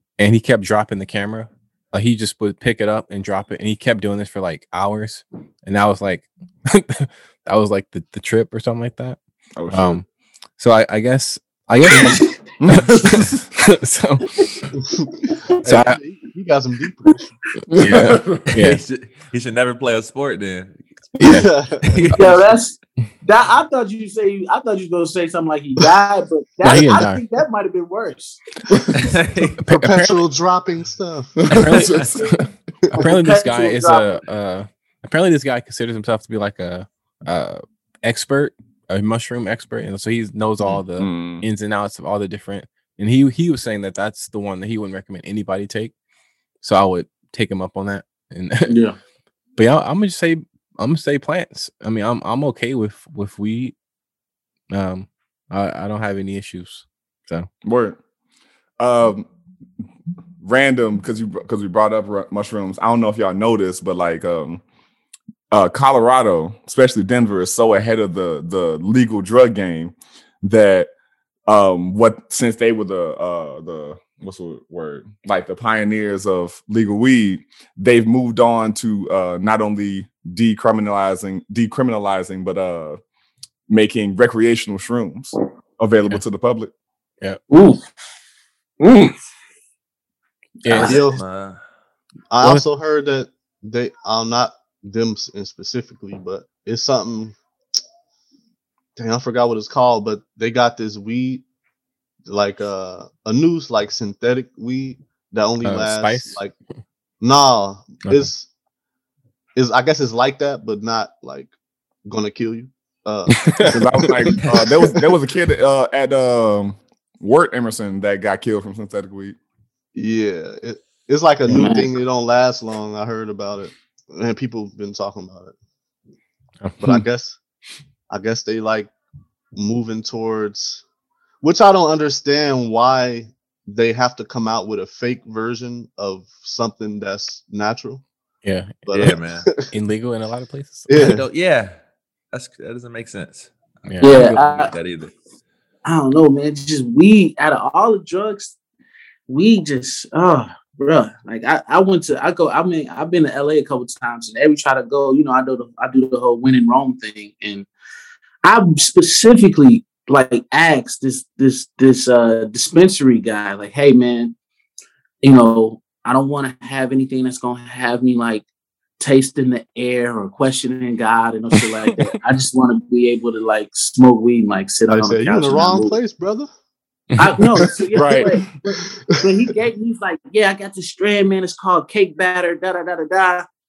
and he kept dropping the camera. Like he just would pick it up and drop it and he kept doing this for like hours. And that was like that was like the, the trip or something like that. Oh, shit. Um so I, I guess I guess so so I, Hey, he got some deep yeah. Yeah. he, should, he should never play a sport then. Yeah, yeah that's that. I thought you say. I thought you were gonna say something like he died, but that, he I die. think that might have been worse. Perpetual dropping stuff. apparently, apparently this guy Perpetual is a uh apparently this guy considers himself to be like a uh expert a mushroom expert and so he knows all the Mm. ins and outs of all the different and he he was saying that that's the one that he wouldn't recommend anybody take so i would take him up on that and Yeah, but yeah i'm gonna just say i'm gonna say plants i mean i'm i'm okay with with weed um i i don't have any issues so Word. Um, random because you because we brought up mushrooms. I don't know if y'all noticed, but like um, uh, Colorado, especially Denver, is so ahead of the the legal drug game that um, what since they were the uh the what's the word like the pioneers of legal weed, they've moved on to uh not only decriminalizing decriminalizing but uh making recreational shrooms available Yeah. to the public. Yeah. Ooh. Mm. yeah Yo, Uh, I also heard that they, I'm not them specifically, but it's something. Dang, I forgot what it's called, but they got this weed, like uh, a new like synthetic weed that only Uh, lasts spice? like. Nah, Okay. it's is I guess it's like that, but not like gonna kill you. Uh, I was like, uh, there was there was a kid uh, at um, Wirt Emerson that got killed from synthetic weed. yeah, it, it's like a new Man. thing. It don't last long. I heard about it, and people have been talking about it. but I guess I guess they like moving towards which I don't understand why they have to come out with a fake version of something that's natural. yeah But yeah, uh, man. illegal in a lot of places I yeah, don't- yeah, that's that doesn't make sense. yeah, Yeah, I don't I- that either. I don't know, man. It's just weed. Out of all the drugs, weed just oh, bruh. Like I, I went to I go. I mean, I've been to LA a couple times, and every try to go, you know, I do the I do the whole win in Rome thing, and I specifically like asked this this this uh dispensary guy, like, hey man, you know, I don't want to have anything that's gonna have me like tasting the air or questioning God and shit like that. I just want to be able to like smoke weed and like sit I on said, the you're in the wrong move." place, brother. I, no, so, yeah, Right. But, but, but he gave he's like, yeah, I got this strand, man. It's called cake batter, da da da da da.